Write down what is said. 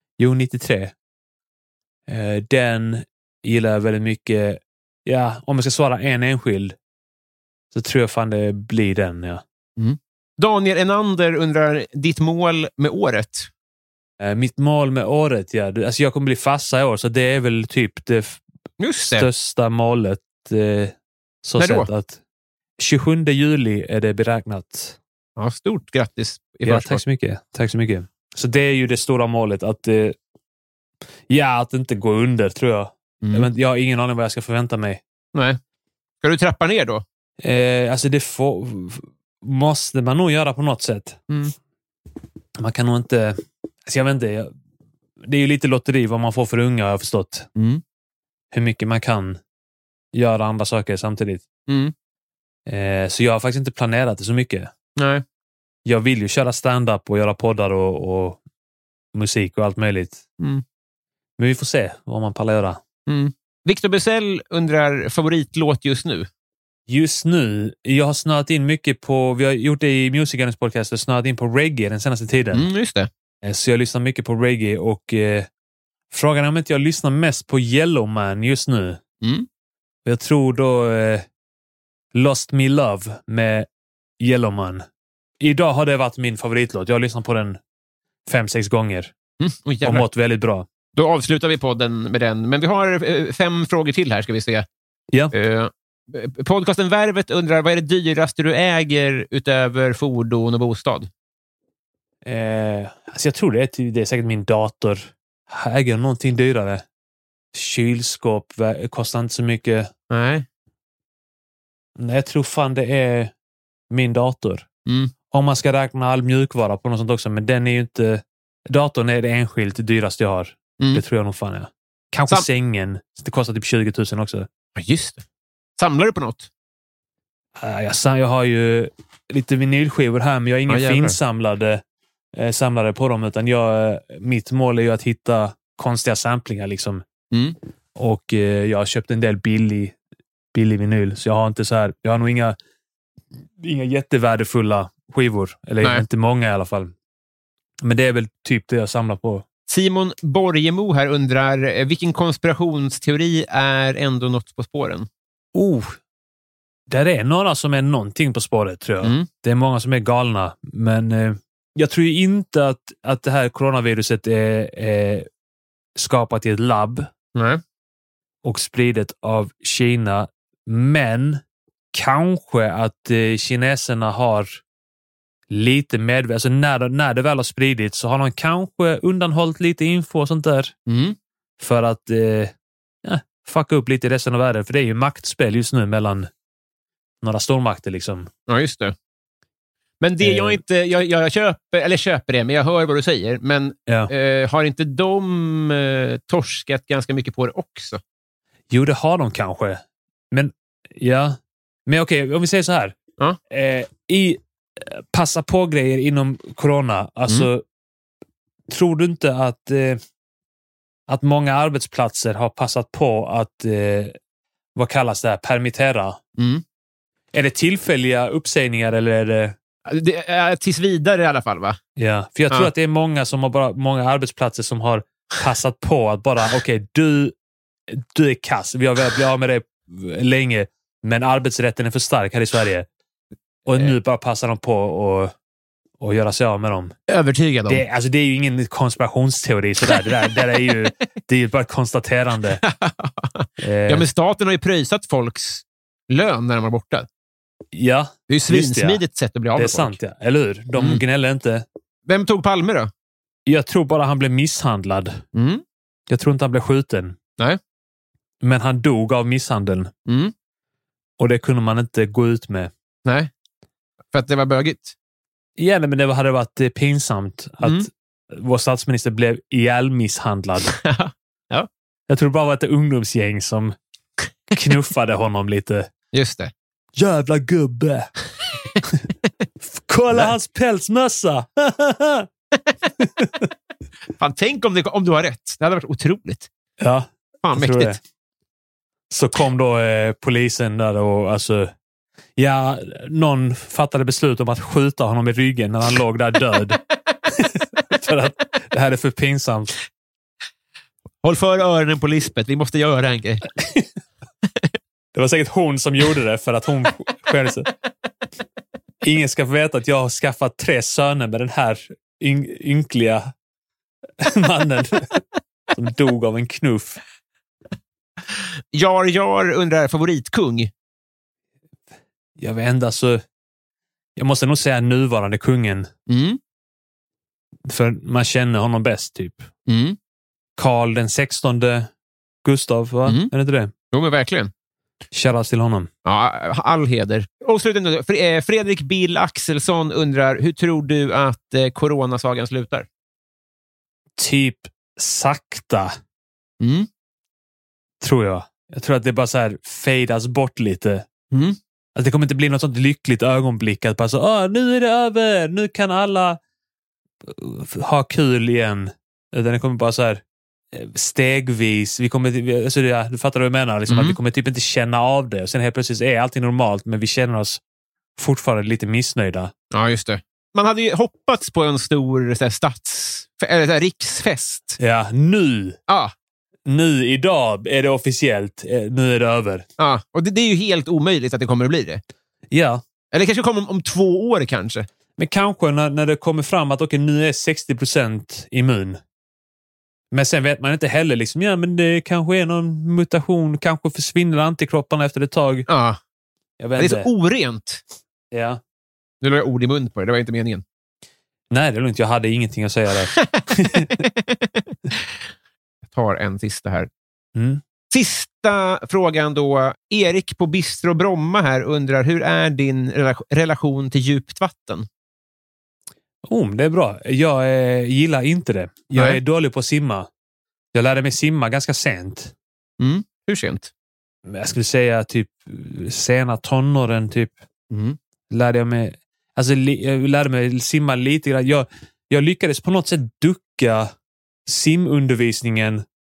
Jo, 93. Eh, den gillar jag väldigt mycket. Ja, om jag ska svara en enskild så tror jag fan det blir den. Ja. Daniel Enander undrar, ditt mål med året? Eh, mitt mål med året, ja. du- Alltså jag kommer bli fassa i år, så det är väl typ det f- Just det. största målet. Eh, så När då? sett att 27 juli är det beräknat Ja, stort grattis i Ja, förskott. tack så mycket. Tack så mycket. Så det är ju det stora målet. Att, eh, ja, att inte gå under, tror jag. Mm. Men jag har ingen aning vad jag ska förvänta mig. Nej. Ska du trappa ner då? Eh, alltså det får, måste man nog göra på något sätt. Mm. Man kan nog inte... Alltså jag vet inte. Jag, det är ju lite lotteri vad man får för unga har jag förstått. Mm. Hur mycket man kan göra andra saker samtidigt. Mm. Eh, så jag har faktiskt inte planerat det så mycket. Nej. Jag vill ju köra stand-up och göra poddar och, och musik och allt möjligt. Mm. Men vi får se vad man pallar göra. Victor Bessell undrar favoritlåt just nu. Just nu, jag har snöat in mycket på, vi har gjort det i Music Gunners podcast, och snöat in på reggae den senaste tiden. Mm, just det. Eh, Så jag lyssnar mycket på reggae och eh, frågan är om inte jag lyssnar mest på Yellowman just nu. Mm. Och Jag tror då eh, Lost Me Love med Yellowman. Idag har det varit min favoritlåt. Jag har lyssnat på den fem, sex gånger Mm. oj, och jävlar. mått väldigt bra. Då avslutar vi podden med den. Men vi har eh, fem frågor till här, ska vi se. Ja. Eh, podcasten Värvet undrar, vad är det dyraste du äger utöver fordon och bostad? Eh, alltså jag tror det är, ty- det är säkert min dator. Här Äger jag någonting dyrare? Kylskåp vä- kostar inte så mycket. Nej. Nej, jag tror fan det är min dator. Mm. Om man ska räkna all mjukvara på något sånt också, men den är ju inte... Datorn är det enskilt dyraste jag har. Mm. Det tror jag nog fan är. Kanske Sam- sängen. Det kostar typ 20 000 också. Ja, just det. Samlar du på något? Äh, Jag, sa- jag har ju lite vinylskivor här, men jag är ingen Ja, jävlar. finsamlade eh, samlare på dem, utan jag, eh, mitt mål är ju att hitta konstiga samplingar. Liksom. Mm. Och eh, jag har köpt en del billig, billig vinyl, så jag har inte så här, jag har nog inga, inga jättevärdefulla skivor. Eller Nej. inte många i alla fall. Men det är väl typ det jag samlar på. Simon Borgemo här undrar, eh, vilken konspirationsteori är ändå något på spåren? Oh! Där är några som är någonting på spåret, tror jag. Mm. Det är många som är galna, men eh, jag tror ju inte att, att det här coronaviruset är, är skapat i ett labb Nej. och spridet av Kina. Men kanske att eh, kineserna har lite medvetet, alltså när, det- när det väl har spridits så har de kanske undanhållit lite info och sånt där Mm. för att eh, ja, fucka upp lite i resten av världen. För det är ju maktspel just nu mellan några stormakter. Liksom. Ja, just det. Men det jag Eh. inte... Jag, jag köper, eller köper det, men jag hör vad du säger. Men Ja. eh, har inte de eh, torskat ganska mycket på det också? Jo, det har de kanske. Men ja. Men okej, om vi säger så här. Ja. Eh, I eh, passa på-grejer inom corona. Alltså, Mm. tror du inte att, eh, att många arbetsplatser har passat på att, eh, vad kallas det här, permittera? Mm. Är det tillfälliga uppsägningar eller är det Det, eh, tills vidare i alla fall, va? Ja, för jag tror Ja. att det är många som har bara, många arbetsplatser som har passat på att bara, okej, du, du är kass. Vi har velat bli av med dig länge, men arbetsrätten är för stark här i Sverige. Och nu bara passar de på och, och göra sig av med dem. Övertygad om. Det, alltså, det är ju ingen konspirationsteori sådär. Det, där, det, där är, ju, det är ju bara ett konstaterande. Eh, ja, men staten har ju pröjsat folks lön när de var borta. ja, Det är ju det, ja. svinsmidigt sätt att bli av det är med folk. sant. Ja. Eller hur? De Mm. gnäller inte. Vem tog Palme då? Jag tror bara han blev misshandlad. Mm. Jag tror inte han blev skjuten. Nej. Men han dog av misshandeln. Mm. Och det kunde man inte gå ut med. Nej. För att det var bögigt? Ja, nej, men det hade varit eh, pinsamt att Mm. vår statsminister blev ihjälmisshandlad. Ja. Jag tror det bara var ett ungdomsgäng som knuffade honom lite. Just det. Jävla gubbe! Kolla hans pälsmössa! Fan, tänk om, det, om du har rätt. Det hade varit otroligt. ja, Fan, Jag tror mäktigt. Så kom då eh, polisen där och alltså, ja, någon fattade beslut om att skjuta honom i ryggen när han låg där död. för att det här är för pinsamt. Håll för öronen på Lisbeth. Vi måste göra en grej. Det var säkert hon som gjorde det för att hon skämdes. Ingen ska få veta att jag har skaffat tre söner med den här yng- ynkliga mannen som dog av en knuff. Jar Jar undrar favoritkung. Jag vet inte, alltså. Jag måste nog säga nuvarande kungen, Mm. för man känner honom bäst. typ. Mm. Karl den 16 Gustav, va? Mm. Är det inte det? Jo, men verkligen. Shoutout till honom. Ja, all heder. Och slutligen, då, Fre- eh, Fredrik Bill Axelsson undrar, hur tror du att eh, coronasagan slutar? Typ sakta, Mm. tror jag. Jag tror att det bara så här fadas bort lite. Mm. Alltså det kommer inte bli något sånt lyckligt ögonblick att bara så, ah, nu är det över, nu kan alla eh, ha kul igen. Utan det kommer bara så här eh, stegvis. Vi kommer, vi- alltså det, du fattar vad jag menar? Liksom Mm. att vi kommer typ inte känna av det. Och sen helt plötsligt är allting normalt, men vi känner oss fortfarande lite missnöjda. Ja, just det. Man hade ju hoppats på en stor så här, stats... Eller så här, riksfest. Ja, nu! Ja, Nu idag är det officiellt. Eh, Nu är det över. ja. Och det, det är ju helt omöjligt att det kommer att bli det. Ja. Eller kanske kommer om, om två år kanske. Men kanske när, när det kommer fram att okej, nu är 60 immun. Men sen vet man inte heller. Liksom, ja, men det kanske är någon mutation. Kanske försvinner antikropparna efter ett tag. Ja. Jag Det vet är så inte. orent. Ja. Nu la jag ord i mun på det. Det var inte meningen. Nej, det är lugnt. Jag hade ingenting att säga där. jag tar en sista här. Mm. Sista frågan då. Erik på Bistro Bromma här undrar, hur är din rela- relation till djupt vatten? Oh, men det är bra. Jag eh, gillar inte det. Jag Nej. är dålig på att simma. Jag lärde mig simma ganska sent. Hur sent? jag skulle säga typ sena tonåren typ. Mm. Lärde jag mig, alltså li, jag lärde mig simma lite grann. Jag, jag lyckades på något sätt ducka simundervisningen